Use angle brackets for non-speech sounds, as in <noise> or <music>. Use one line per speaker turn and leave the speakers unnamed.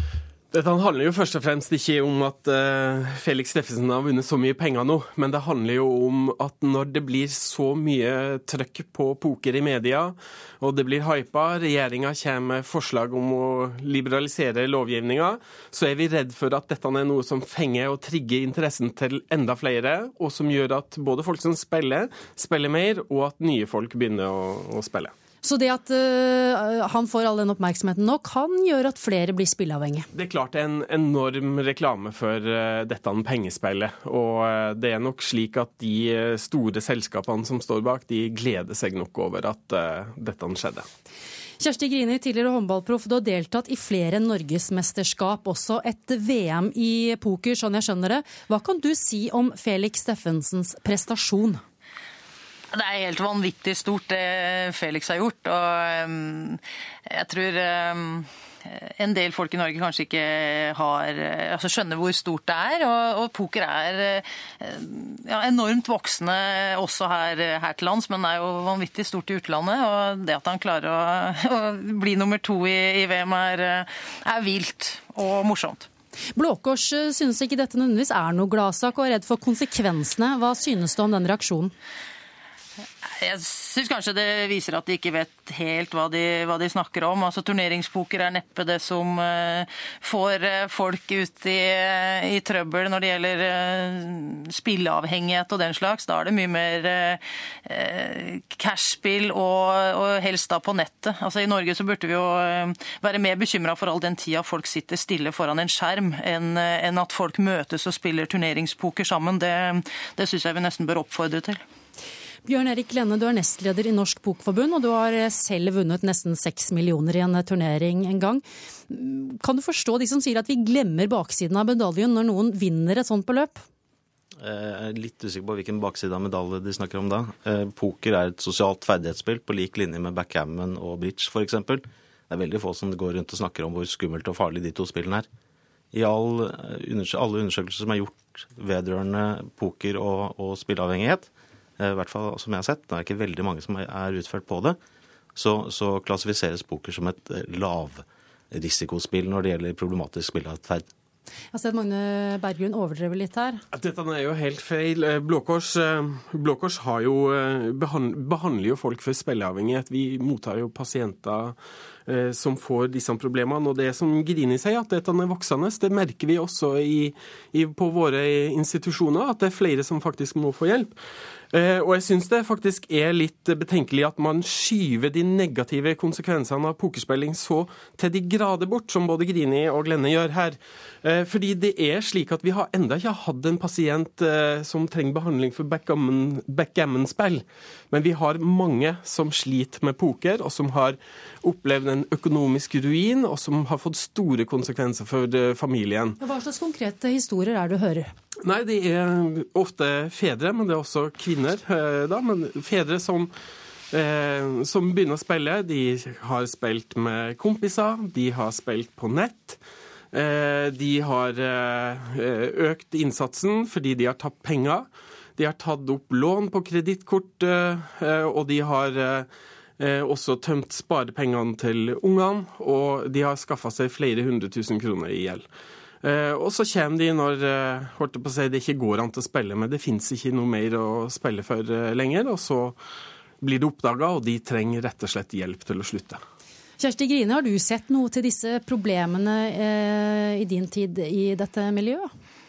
Dette handler jo først og fremst ikke om at uh, Felix Steffensen har vunnet så mye penger nå, men det handler jo om at når det blir så mye trøkk på poker i media, og det blir hypa, regjeringa kommer med forslag om å liberalisere lovgivninga, så er vi redd for at dette er noe som fenger og trigger interessen til enda flere, og som gjør at både folk som spiller, spiller mer, og at nye folk begynner å, å spille.
Så det at uh, han får all den oppmerksomheten nå, kan gjøre at flere blir spilleavhengige?
Det er klart det er en enorm reklame for uh, dette pengespillet. Og uh, det er nok slik at de store selskapene som står bak, de gleder seg nok over at dette skjedde.
Kjersti Grini, tidligere håndballproff. Du har deltatt i flere norgesmesterskap, også et VM i poker, sånn jeg skjønner det. Hva kan du si om Felix Steffensens prestasjon?
Det er helt vanvittig stort det Felix har gjort. Og um, jeg tror um, en del folk i Norge kanskje ikke har, altså skjønner hvor stort det er. Og, og poker er uh, ja, enormt voksende også her, her, til lands, men det er jo vanvittig stort i utlandet. Og det at han klarer å, <laughs> å bli nummer to i, i VM er, er vilt og morsomt.
Blå Kors synes ikke dette nødvendigvis er noe gladsak og er redd for konsekvensene. Hva synes du om den reaksjonen?
Jeg syns kanskje det viser at de ikke vet helt hva de, hva de snakker om. Altså Turneringspoker er neppe det som uh, får uh, folk ut i, uh, i, trøbbel når det gjelder spilleavhengighet og den slags. Da er det mye mer cashspill og, og, helst da på nettet. Altså I Norge så burde vi jo være mer bekymra for all den tida folk sitter stille foran en skjerm, enn, en at folk møtes og spiller turneringspoker sammen. Det, det syns jeg vi nesten bør oppfordre til.
Bjørn Erik Lenne, du er nestleder i Norsk Bokforbund, og du har selv vunnet nesten seks millioner i en turnering en gang. Kan du forstå de som sier at vi glemmer baksiden av medaljen når noen vinner et sånt beløp?
løp? jeg er litt usikker på hvilken bakside av medalje de snakker om da. Eh, poker er et sosialt ferdighetsspill på lik linje med backgammon og bridge f.eks. Det er veldig få som går rundt og snakker om hvor skummelt og farlig de to spillene er. I all, eh, alle undersøkelser som er gjort vedrørende poker og, og spilleavhengighet, Eh, I hvert fall som jeg har sett. Det er ikke veldig mange som er utført på det. Så, så klassifiseres poker som et eh, lavrisikospill når det gjelder problematisk spilleatferd.
Jeg har sett Magne Berglund overdrevet litt her.
Dette er jo helt feil. Blåkors Blå Kors, jo, behandler jo folk for spilleavhengighet. Vi mottar jo pasienter som får disse problemene. Og det som Grini sier, at dette er voksende, det merker vi også i, i, på våre institusjoner. At det er flere som faktisk må få hjelp. Eh, og jeg syns det faktisk er litt betenkelig at man skyver de negative konsekvensene av pokerspilling så til de grader bort, som både Grini og Glenne gjør her. Eh, fordi det er slik at vi har enda ikke hatt en pasient eh, som trenger behandling for backgammon-spill. Men vi har mange som sliter med poker, og som har opplevd en økonomisk ruin, og som har fått store konsekvenser for familien.
Hva slags konkrete historier er det du hører?
Nei, De er ofte fedre, men det er også kvinner. Eh, da, men fedre som, eh, som begynner å spille, de har spilt med kompiser, de har spilt på nett. Eh, de har eh, økt innsatsen fordi de har tapt penger. De har tatt opp lån på kredittkort, eh, og de har eh, også tømt sparepengene til ungene. Og de har skaffa seg flere hundre tusen kroner i gjeld. Eh, og så kommer de når eh, holdt på å si, det ikke går an til å spille med. Det fins ikke noe mer å spille for eh, lenger. Og så blir det oppdaga, og de trenger rett og slett hjelp til å slutte.
Kjersti Grine, har du sett noe til disse problemene eh, i din tid i dette miljøet?